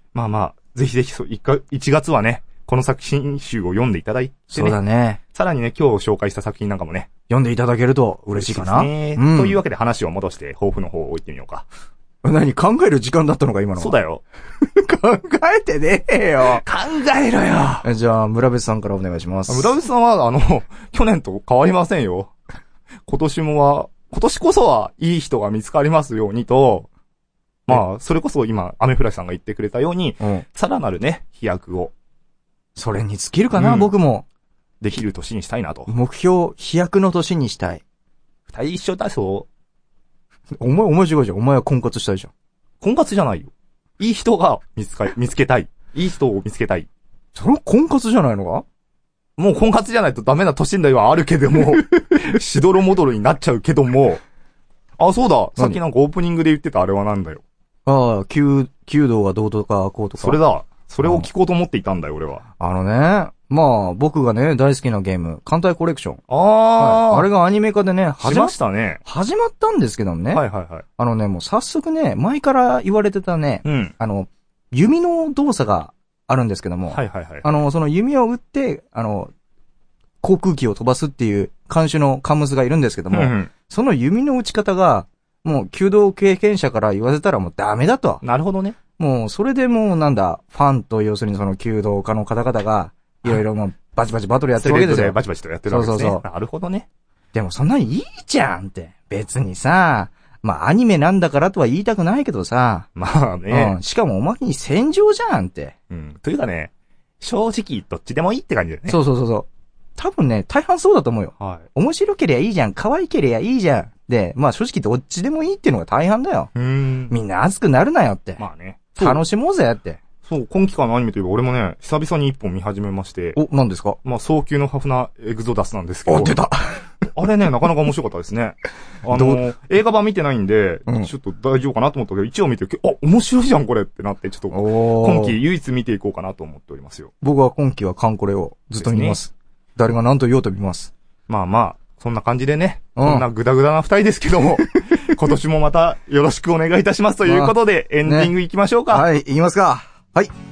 まあまあ、ぜひぜひそう、一か1月はね、この作品集を読んでいただいてそうね。だね。さらにね、今日紹介した作品なんかもね。読んでいただけると嬉しいかな。ですねうん、というわけで話を戻して、抱負の方を置いてみようか。何考える時間だったのか、今のはそうだよ。考えてねえよ。考えろよじゃあ、村部さんからお願いします。村口さんは、あの、去年と変わりませんよ。今年もは、今年こそはいい人が見つかりますようにと、まあ、それこそ今、アメフラシさんが言ってくれたように、うん。さらなるね、飛躍をそれに尽きるかな、うん僕も。できる年にしたいなと。目標、飛躍の年にしたい。二人一緒だぞ。お前、お前違うじゃん。お前は婚活したいじゃん。婚活じゃないよ。いい人が見つか、見つけたい。いい人を見つけたい。それは婚活じゃないのかもう婚活じゃないとダメな年代はあるけど も、しどろもどろになっちゃうけども、あ、そうだ。さっきなんかオープニングで言ってたあれはなんだよ。ああ、弓弓道がどうとか、こうとか。それ。だ。それを聞こうと思っていたんだよ、俺は。あのね、まあ、僕がね、大好きなゲーム、艦隊コレクション。あはいあ、あれがアニメ化でね、し始ままっしたね。始まったんですけどもね。はいはいはい。あのね、もう早速ね、前から言われてたね、うん。あの、弓の動作があるんですけども。はいはいはい。あの、その弓を撃って、あの、航空機を飛ばすっていう監修のカンムスがいるんですけども、うんその弓の打ち方が、もう、弓道経験者から言わせたらもうダメだとう。んなるほどね。もう、それでもうなんだ、ファンと要するにその弓道家の方々が、いろいろもう、バチバチバトルやってるわけですよバ。チバチとやってるわけですそうねそ。うなるほどね。でもそんなんいいじゃんって。別にさ、まあ、アニメなんだからとは言いたくないけどさ、まあうね。ん。しかもおまけに戦場じゃんって。うん。というかね、正直、どっちでもいいって感じだよね。そうそうそうそう。多分ね、大半そうだと思うよ。は面白けりゃいいじゃん。可愛けりゃいいじゃん。で、まあ正直どっちでもいいっていうのが大半だよ。い。うーん。みんな熱くなるなよって。まあね。楽しもうぜって。そう、今期間のアニメといえば俺もね、久々に一本見始めまして、お、何ですかまあ、早急のハフナエグゾダスなんですけどあ、、出 た。あれね、なかなか面白かったです ね。あどの、映画版見てないんで、うんちょっと大丈夫かなと思ったけど、一応見て、あ、面白いじゃん、これってなって、ちょっと、お今期。唯一見ていこうかなと思っておりますよ。僕は今期はカンコレをずっと見ます。誰が何と言おうと見ます。まあまあ、そんな感じでね、うんそんなグダグダな二人ですけど も、今年もまたよろしくお願いいたしますということで、エンディングいきましょうか。はい、言いますか。はい。